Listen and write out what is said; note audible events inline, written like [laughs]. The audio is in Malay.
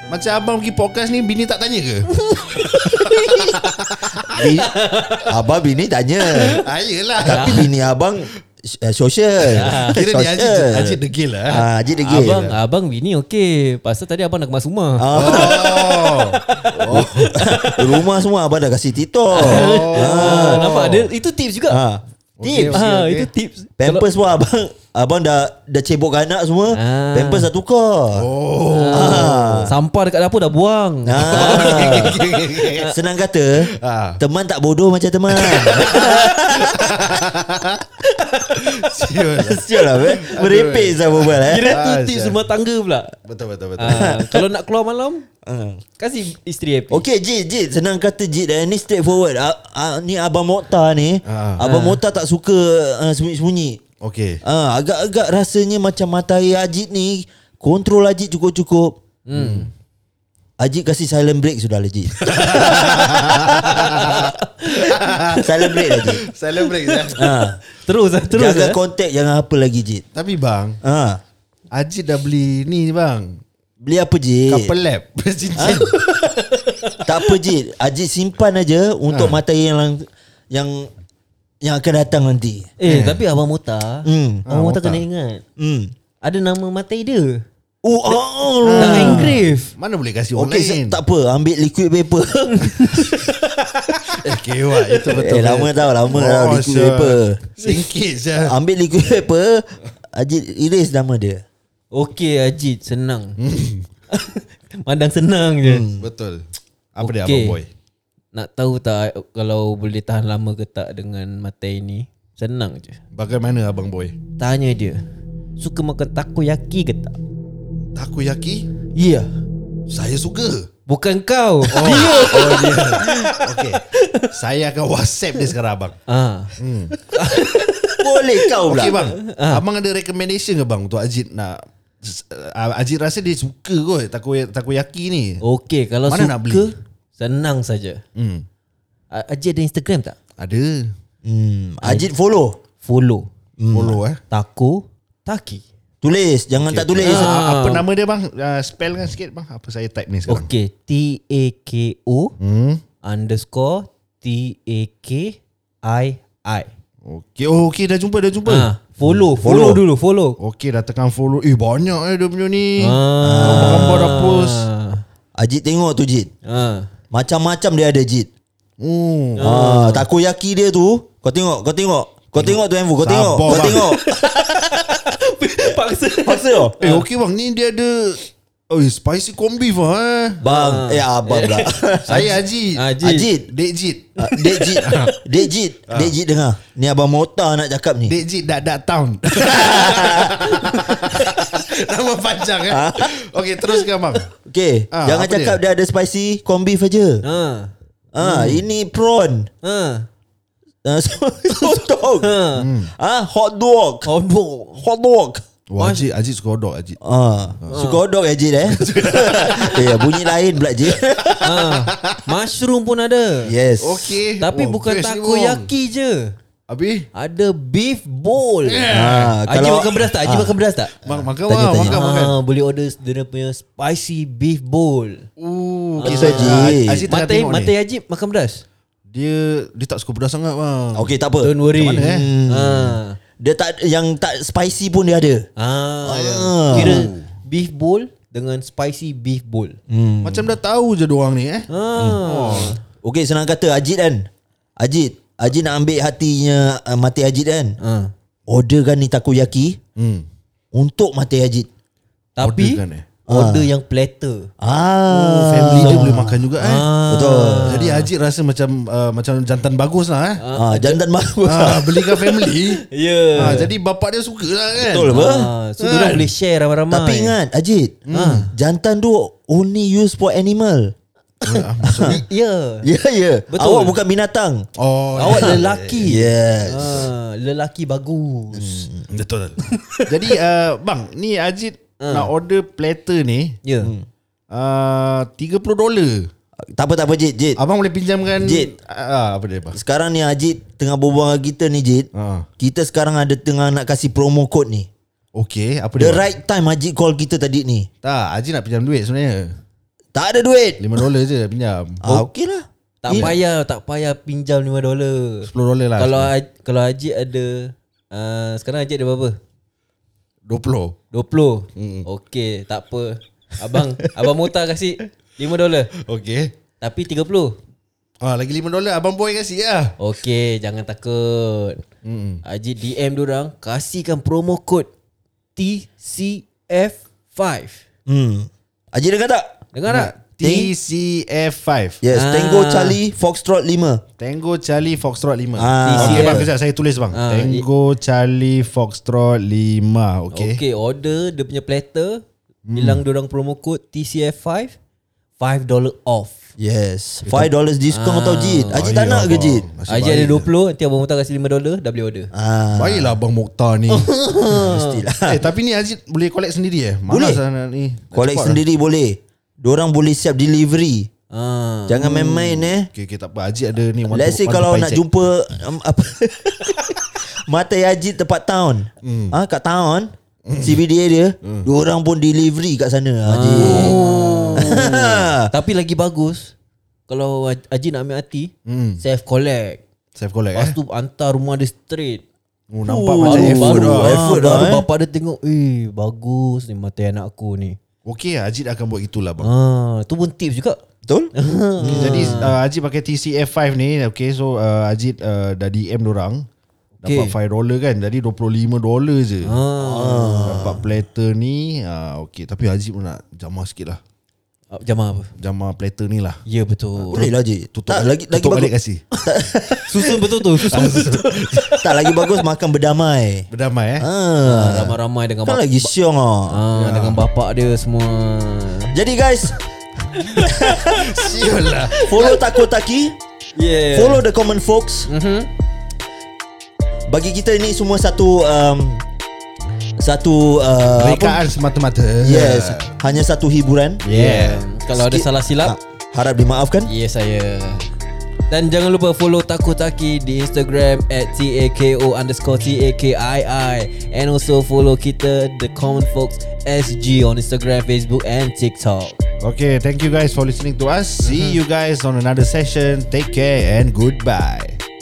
Macam abang pergi podcast ni Bini tak tanya [laughs] ke? Bi- [laughs] Abang bini tanya ah, Ah. yelah Tapi bini abang eh, Social [laughs] Kira ni Aziz Social. Aziz degil lah eh? Ah, Haji degil Abang, abang bini okey. Pasal tadi abang nak kemas rumah. Ah. Oh [laughs] Oh. Rumah semua abang dah kasih TikTok Ah, nampak dia itu tips juga. ah. Okey, Tips okey. ah, itu tips. Pampers pun abang Abang dah Dah cebokkan anak semua Ah. Pampers dah tukar Oh ah. Kalau, sampah dekat dapur dah buang. Ah. Senang kata Ah. Teman tak bodoh macam teman Siul lah. Sial lah eh. Merepek saya berbual eh Kira tu Ah, tips sial. rumah tangga pula. Betul betul betul Ah, [laughs] kalau nak keluar malam, Ah. kasih isteri happy. Okay Jid, Jid Senang kata Jid eh. Ni straightforward ah, ah, Ni Abang Mokhtar ni Ah. Abang Mokhtar tak suka ah, Sembunyi-sembunyi Okay ah, Agak-agak rasanya macam mata air Ajit ni Kontrol Ajit cukup-cukup hmm. Ajit kasih silent break sudah lah [laughs] Jid Silent break lah Jid Celebrate ya. ah. Terus ah, terus. Jaga eh? ah. kontak jangan apa lagi Jid Tapi bang ah. Ajit dah beli ni bang Beli apa Jid? Couple lab [laughs] Cincin Ah. Tak apa Jid Ajit simpan aja Ah. Untuk mata air yang lang- Yang Yang akan datang nanti Eh, tapi abang Mota, Hmm. Ah, abang Mota kena ingat. Hmm. Ada nama matai dia. Oh, oh, Nama oh. engrave. Mana boleh kasih orang Okay, lain se- tak apa. Ambil liquid paper. Eh kewak Itu betul [laughs] Oh, eh, lama tau, lama tau liquid sial. paper. Ah. Singkit je Ambil liquid [laughs] paper, Ajit erase nama dia. Okey Ajit, senang. [laughs] Pandang senang je. Hmm. Betul Apa dia Okey. abang boy Nak tahu tak kalau boleh tahan lama ke tak dengan matai ni? Senang je. Bagaimana abang boy Tanya dia. Suka makan takoyaki ke tak? Takoyaki Ya. Yeah. Saya suka Bukan [laughs] kau. Ya. Oh, oh dia. Okay. Saya akan WhatsApp dia sekarang abang. Ah. Boleh kau pula. Okey bang. Abang ada recommendation ke bang untuk Ajit nak uh, Ajit rasa dia suka kot takoy- takoyaki ni. Okey, kalau Mana suka nak beli? senang saja. Hmm. A- Ajit ada Instagram tak? Ada. Hmm, Ajit follow. Follow. Follow eh. Tako Taki. Tulis, jangan tak tulis. Ah, Ah. apa nama dia bang? Uh, spell kan sikit bang. Apa saya type ni sekarang? Okey, T A K O Hmm. underscore T A K I I. Okey. Oh, okey dah jumpa dah jumpa. Hmm. Ah, follow, follow, follow dulu, follow. Okey dah tekan follow. Eh banyak eh dia punya ni. Ah. Gambar-gambar dah post. Ah. Ajit tengok tu Jit. Ah. Macam-macam dia ada Jit. Hmm. Ah, takoyaki dia tu, kau tengok, kau tengok. Kau tengok tu Enfu, kau tengok, Sabar, kau bang. tengok. [laughs] Paksa. Paksa oh. Eh okey bang ni dia ada Oh, spicy kombi beef lah eh. Bang, eh abang pula. Saya Haji. Ajit. Ajit. Dek Jit. Ah, Dek Jit Dek Jit Dek Jit dengar Ni Abang Mota nak cakap ni Dek Jit Dak Dak Town. [laughs] Nama panjang eh. Okey, teruskan bang. Okay Ah, Jangan apa cakap dia? ada spicy Corn beef aja Ah. ah, Ini prawn Ah. ah, [laughs] Sotong ah, Hot dog Kau dok. Hot dog Wah, Ajit, Ajit suka hot dog Ajit. Ah, suka hot dog eh Jit eh Ya bunyi lain pula Jit Ah. Mushroom pun ada. Yes Okey. Tapi Oh, bukan best ni, takoyaki je. bang. Abi, Ada beef bowl. Ah, Haji kalau- makan beras tak? Haji makan beras tak? bang makan Tanya, bang, tanya. makan makan. Ah, boleh order dia punya spicy beef bowl. Uh, Kisah Ajit. Ajit tengah Matai tengok ni. Matai Haji makan beras. Dia dia tak suka pedas sangat bang. Okay tak apa Don't worry. Macam mana, eh? Hmm. Dia tak Yang tak spicy pun dia ada Ah. Ah, ya. Kira beef bowl dengan spicy beef bowl. Macam dah tahu je doang ni eh. Ah. Okay senang kata Ajit kan Ajit Ajit nak ambil hatinya uh, Mati Ajit kan Ah. Orderkan kan ni takoyaki Hmm. Untuk mati Ajit Order Tapi kan, eh? Order yang platter Ah, Oh, family dia boleh makan juga eh. Betul. Jadi Haji rasa macam uh, macam jantan bagus lah eh. Ah, jantan bagus. Ah, belikan family. Ya yeah. Ah, jadi bapak dia suka lah kan. Betul apa? ah, So diorang boleh share ramai-ramai Tapi ingat Ajit, Hmm. Ah. jantan tu only used for animal. Ya yeah. Ah. Ya yeah, ya. Yeah. Betul. Awak bukan binatang. Oh, Awak lelaki Yes. ah, Lelaki bagus betul. [laughs] jadi uh, bang, ni Ajit Ah. nak order platter ni Ya yeah. uh, 30 dolar. Tak apa tak apa Jit, Jit. Abang boleh pinjamkan Jit. Ah, apa dia bang? Sekarang ni Ajit tengah berbual dengan kita ni Jit. Ah. Kita sekarang ada tengah nak kasih promo code ni. Okey, apa The dia? bang? right time Ajit call kita tadi ni. Tak, Haji nak pinjam duit sebenarnya. Tak ada duit. 5 dolar je dah pinjam. Ah, okey lah. Tak payah Tak payah pinjam 5 dolar 10 dolar lah. Kalau Aj- kalau Haji ada uh, Sekarang Haji ada berapa? 20. 20 hmm. Okay tak apa Abang Abang Mota kasih 5 dolar Okey. Tapi 30 Ah, lagi 5 dolar abang boy kasih lah. Okay jangan takut hmm. Haji DM diorang Kasihkan promo code TCF5 Hmm. Ajit dengar tak? Dengar tak? TCF5. Yes, Tango Charlie Foxtrot 5. Tango Charlie Foxtrot Ah. 5. Okey TCF. bang, kejap saya tulis bang. Ah, Tango Charlie Foxtrot 5. Okey. Mm. Okay. okay order Dia punya platter hmm. Bilang diorang promo code TCF5 5 dolar off Yes. $5 diskaun tau Jit. Ajit tak Baik nak ke abang. Jit? Nasib Haji baik. ada 20 Nanti abang Mota kasih 5 dolar Dah boleh order Ah, Baiklah abang Mokhtar [laughs] ni. mestilah. eh, tapi ni Aziz boleh collect sendiri eh? Boleh. Malas lah nak ni. Nak [laughs] Collect cepat sendiri boleh. Diorang boleh siap delivery. ah. Jangan main-main eh. Lah. Okey, okay, tak apa. Aziz ada ni. one Let's say to- one to kalau five nak check. jumpa um, apa [laughs] Matai Haji tempat town. Hmm. Ah ha, kat town CBD dia, hmm. orang pun delivery kat sana Haji. Ah. Tapi lagi bagus kalau Aj- Haji nak ambil hati, hmm. self collect. Self collect Mm. eh? Lepas tu hantar rumah dia straight. Oh, nampak macam baru, effort baru, lah. ah, effort dah, baru eh. bapak dia tengok, "Eh, bagus ni mata anak aku ni." Okey lah, Ajit akan buat itulah bang. Hmm. Ah, tu pun tips juga. Betul? Okay, jadi uh, Ajit pakai TCF5 ni, okay so uh, Ajit uh, dah DM orang Dapat Okay. okay. 5 dolar kan, jadi 25 dolar je. Ah. Dapat platter ni, uh, okay tapi Ajit pun nak jamah sikit lah. Ah, Jamah apa? Jamah platter ni lah. Ya [laughs] betul. Boleh lah Haji. Tutup, tak lagi lagi tutup balik kan? bagus. kasih. Susun betul tu, susun betul. [laughs] tak lagi bagus makan berdamai. Berdamai eh. Ah, Ah, Ramai-ramai dengan kan bapak. lagi syong ah. Ah, dengan bapak dia semua. Jadi guys, [laughs] Siul lah. follow Takotaki, Yeah. follow the common folks. Mm-hmm. Mhm. Bagi kita ini semua satu um, satu uh, apa? Rekaan semata-mata. Yes, hanya satu hiburan. Yeah. Kalau ada Sikit- salah silap, Ah, harap dimaafkan. Ya saya Dan jangan lupa follow Takotaki di Instagram At T-A-K-O underscore T-A-K-I-I And also follow kita The Common Folks SG on Instagram, Facebook and TikTok Okay, thank you guys for listening to us. See you guys on another session. Take care and goodbye.